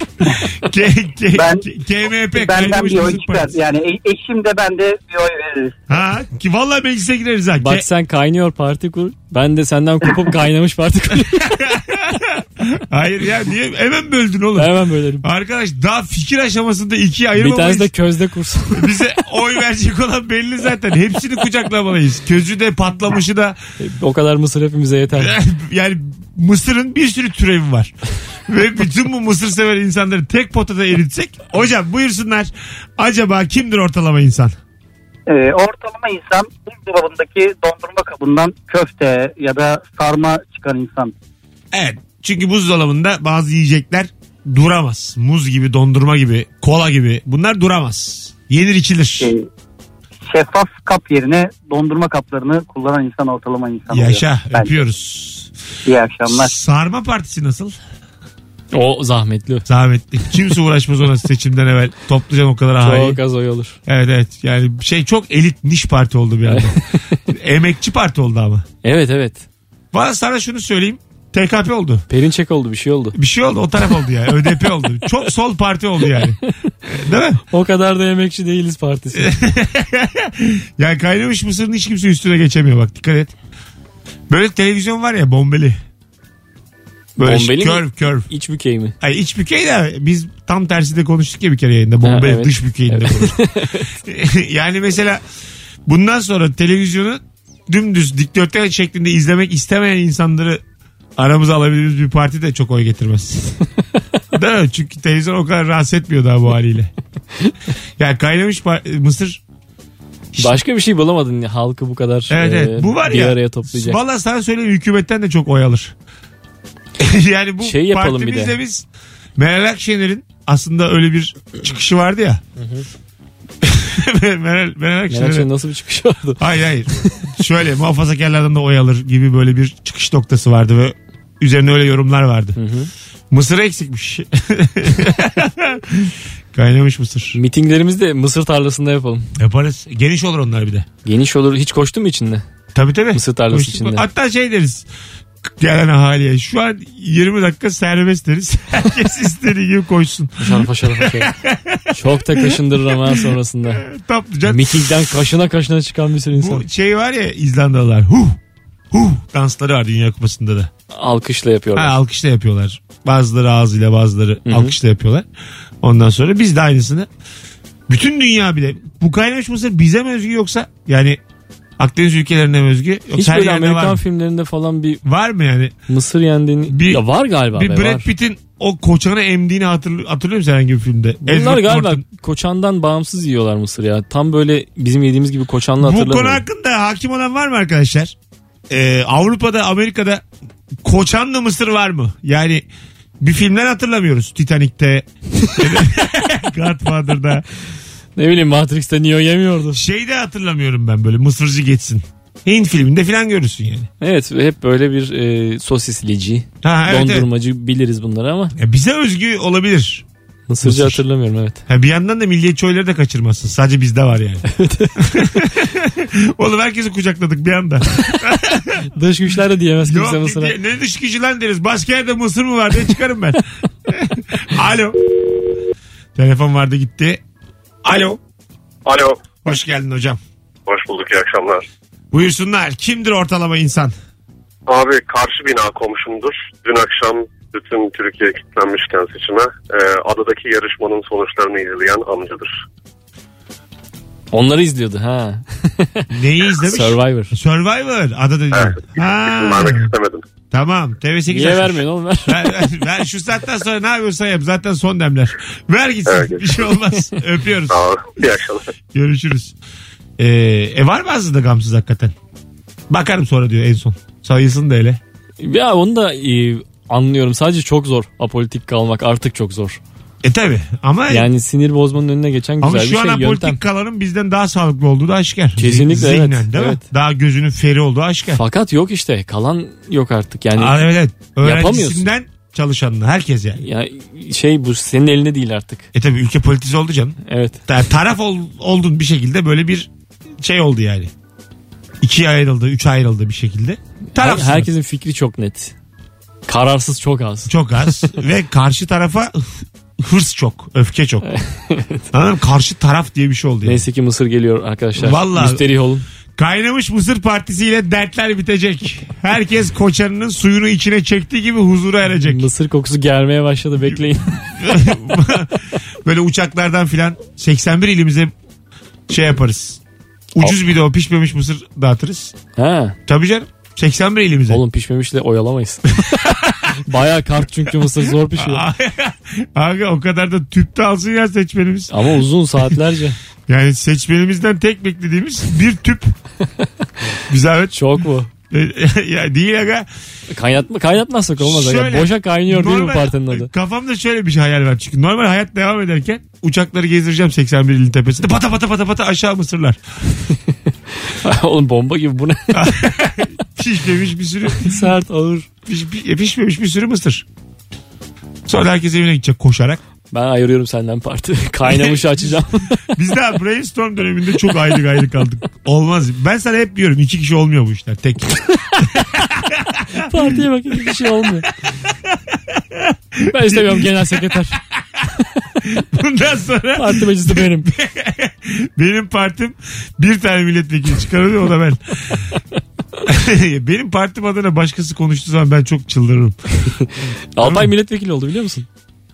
K, K, Ben- KMP Benden kaynamış bir oy Mısır çıkar. partisi. Yani e- eşim de ben de bir oy veririz. Ha, ki valla meclise gireriz ha. baya. Bak K- sen kaynıyor parti kur. Ben de senden kopup kaynamış parti kur. Hayır ya niye hemen böldün oğlum? Hemen bölerim. Arkadaş daha fikir aşamasında ikiye Bir ayırmamalıyız. tanesi de közde kursun. Bize oy verecek olan belli zaten. Hepsini kucaklamalıyız. Közü de patlamışı da o kadar mısır hepimize yeter. yani mısırın bir sürü türevi var. Ve bütün bu mısır sever insanları tek potada eritsek. Hocam buyursunlar. Acaba kimdir ortalama insan? Ee, ortalama insan buzdolabındaki dondurma kabından köfte ya da sarma çıkan insan. Evet. Çünkü buzdolabında bazı yiyecekler duramaz. Muz gibi, dondurma gibi, kola gibi. Bunlar duramaz. Yenir içilir. Ee, şeffaf kap yerine dondurma kaplarını kullanan insan ortalama insan oluyor. Yaşa. Ben- Öpüyoruz. İyi akşamlar. Sarma partisi nasıl? O zahmetli. Zahmetli. Kimse uğraşmaz ona seçimden evvel. Toplayacağım o kadar ahayı. Çok az oy olur. Evet evet. Yani şey çok elit niş parti oldu bir anda. Emekçi parti oldu ama. Evet evet. Bana sana şunu söyleyeyim. TKP oldu. Perinçek oldu bir şey oldu. Bir şey oldu. O taraf oldu yani. ÖDP oldu. Çok sol parti oldu yani. Ee, Değil mi? O kadar da emekçi değiliz partisi. Yani kaynamış mısırın hiç kimse üstüne geçemiyor bak. Dikkat et. Böyle televizyon var ya bombeli. Böyle Bombeli mi? curve curve. İç bükey mi? Ay iç bükey de biz tam tersi de konuştuk ya bir kere yayında. Bombe Ha, evet. dış bükeyinde konuştuk. yani mesela bundan sonra televizyonu dümdüz dikdörtgen şeklinde izlemek istemeyen insanları aramıza alabildiğimiz bir parti de çok oy getirmez. Değil mi? Çünkü televizyon o kadar rahatsız etmiyor daha bu haliyle. yani kaynamış par- mısır. Başka bir şey bulamadın ya, halkı bu kadar Evet evet. e, Bu var bir ya. araya toplayacak. Valla sana söyleyeyim hükümetten de çok oy alır. yani bu Şey yapalım bir de. partimizle biz Meral Akşener'in aslında öyle bir çıkışı vardı ya. Meral, Meral Merak Akşener'in. şey nasıl bir çıkış oldu? Hayır hayır. Şöyle muhafazakarlardan da oy alır gibi böyle bir çıkış noktası vardı ve üzerine öyle yorumlar vardı. Mısır eksikmiş. Kaynamış mısır. Mitinglerimizi de mısır tarlasında yapalım. Yaparız. Geniş olur onlar bir de. Geniş olur. Hiç koştun mu içinde? Tabii tabii. Mısır tarlası Koştuk içinde. mu? Hatta şey deriz. Gelen ahaliye. Şu an 20 dakika serbest deriz. Herkes istediği gibi koşsun. Paşar paşar paşar. Çok da kaşındırır ama sonrasında. Topluca. Mitingden kaşına kaşına çıkan bir sürü insan. Bu şey var ya İzlandalılar. Huh. Huh. Dansları var Dünya Kupası'nda da. Alkışla Ha, yapıyorlar. alkışla yapıyorlar. Bazıları ağzıyla bazıları alkışla yapıyorlar. Ondan sonra biz de aynısını. Bütün dünya bile. Bu kaynamış mısır bize mi özgü yoksa yani Akdeniz ülkelerine mi özgü? Yoksa Hiç her böyle yerde var Amerikan mı? filmlerinde falan bir Var mı yani? Mısır yendiğini... Bir- ya var galiba Bir be, Brad var. Pitt'in o koçanı emdiğini hatırl hatırlıyor musun herhangi bir filmde? Bunlar Edward galiba Norton. koçandan bağımsız yiyorlar mısır ya. Tam böyle bizim yediğimiz gibi Bu koçanla konu hatırlamıyorum. hakkında hakim olan var mı arkadaşlar? Ee, Avrupa'da, Amerika'da koçanlı mısır var mı? Yani bir filmden hatırlamıyoruz. Titanic'te, Godfather'da. Ne bileyim Matrix'te Neo yemiyordu. Şeyde hatırlamıyorum ben böyle mısırcı geçsin. Hint filminde filan görürsün yani. Evet hep böyle bir e, sosislici, Ha, evet, dondurmacı biliriz bunları ama Ya bize özgü olabilir. Mısır. mısırcı hatırlamıyorum evet. Ha bir yandan da milliyetçi oyları da kaçırmazsın. Sadece bizde var yani. Oğlum herkesi kucakladık bir anda. Dış güçler de diyemez kimse Yok mısıra. ne dış gücü lan deriz. Başka yerde mısır mı var diye çıkarım ben. Alo. Telefon vardı gitti. Alo. Alo. Hoş geldin hocam. Hoş bulduk iyi akşamlar. Buyursunlar. Kimdir ortalama insan? Abi karşı bina komşumdur. Dün akşam bütün Türkiye kilitlenmişken seçime e, adadaki yarışmanın sonuçlarını izleyen amcadır. Onları izliyordu ha. Neyi izlemiş? Survivor. Survivor. Ada dedi. Ha. İsim vermek istemedim. Tamam. TV8 Niye açmış. vermiyorsun oğlum ver. Ver, ver, ver. Şu saatten sonra ne yapıyorsan yap. Zaten son demler. Ver gitsin. Evet. Bir şey olmaz. Öpüyoruz. Aa, iyi akşamlar. Görüşürüz. Ee, e var mı aslında gamsız hakikaten? Bakarım sonra diyor en son. Sayısın da hele. Ya onu da e, anlıyorum. Sadece çok zor. Apolitik kalmak artık çok zor. E tabi ama Yani sinir bozmanın önüne geçen güzel ama bir şu an şey politik yöntem. kalanın bizden daha sağlıklı olduğu da aşikar. Kesinlikle, Zihnen, evet. değil mi? Evet. Daha gözünün feri olduğu aşikar. Fakat yok işte. Kalan yok artık. Yani Aa, evet, evet. Yapamıyorsun. Öğrencisinden çalışanına herkes yani. ya şey bu senin elinde değil artık. E tabi ülke politize oldu canım. Evet. Ta- taraf ol- oldun bir şekilde böyle bir şey oldu yani. İkiye ayrıldı, üç ayrıldı bir şekilde. Her- Tarafsın. herkesin fikri çok net. Kararsız çok az. çok az ve karşı tarafa hırs çok, öfke çok. Anladın mı? Karşı taraf diye bir şey oldu. Yani. Neyse ki Mısır geliyor arkadaşlar. Vallahi- Müsterih olun. Kaynamış mısır partisiyle dertler bitecek. Herkes koçanının suyunu içine çektiği gibi huzura erecek. Mısır kokusu gelmeye başladı bekleyin. Böyle uçaklardan filan 81 ilimize şey yaparız. Ucuz bir de o pişmemiş mısır dağıtırız. ha, Tabii canım 81 ilimize. oğlum pişmemişle oyalamayız. Baya kart çünkü Mısır zor pişiyor. Abi o kadar da tüpte alsın ya seçmenimiz. Ama uzun saatlerce. Yani seçmenimizden tek beklediğimiz bir tüp. Güzel evet. Çok bu. ya değil aga. Kaynatma, kaynatmazsak olmaz. aga. Şöyle, boşa kaynıyor değil mi bu partinin adı? Kafamda şöyle bir şey hayal var çünkü. Normal hayat devam ederken uçakları gezdireceğim 81 ilin tepesinde. Pata pata pata pata aşağı mısırlar. oğlum bomba gibi bu ne? Pişmemiş bir sürü Sert ağır. piş, piş- e, pişmemiş bir sürü mısır. Sonra herkes evine gidecek koşarak. Ben ayırıyorum senden parti. Kaynamışı açacağım. Biz daha brainstorm döneminde çok ayrı ayrı kaldık. Olmaz. Ben sana hep diyorum iki kişi olmuyor bu işler. Tek. Partiye bak hiçbir şey olmuyor. Ben istemiyorum genel sekreter. Bundan sonra Parti meclisi benim. benim partim bir tane milletvekili çıkarılıyor o da ben. benim partim adına başkası konuştuğu zaman ben çok çıldırırım. Alpay milletvekili oldu biliyor musun?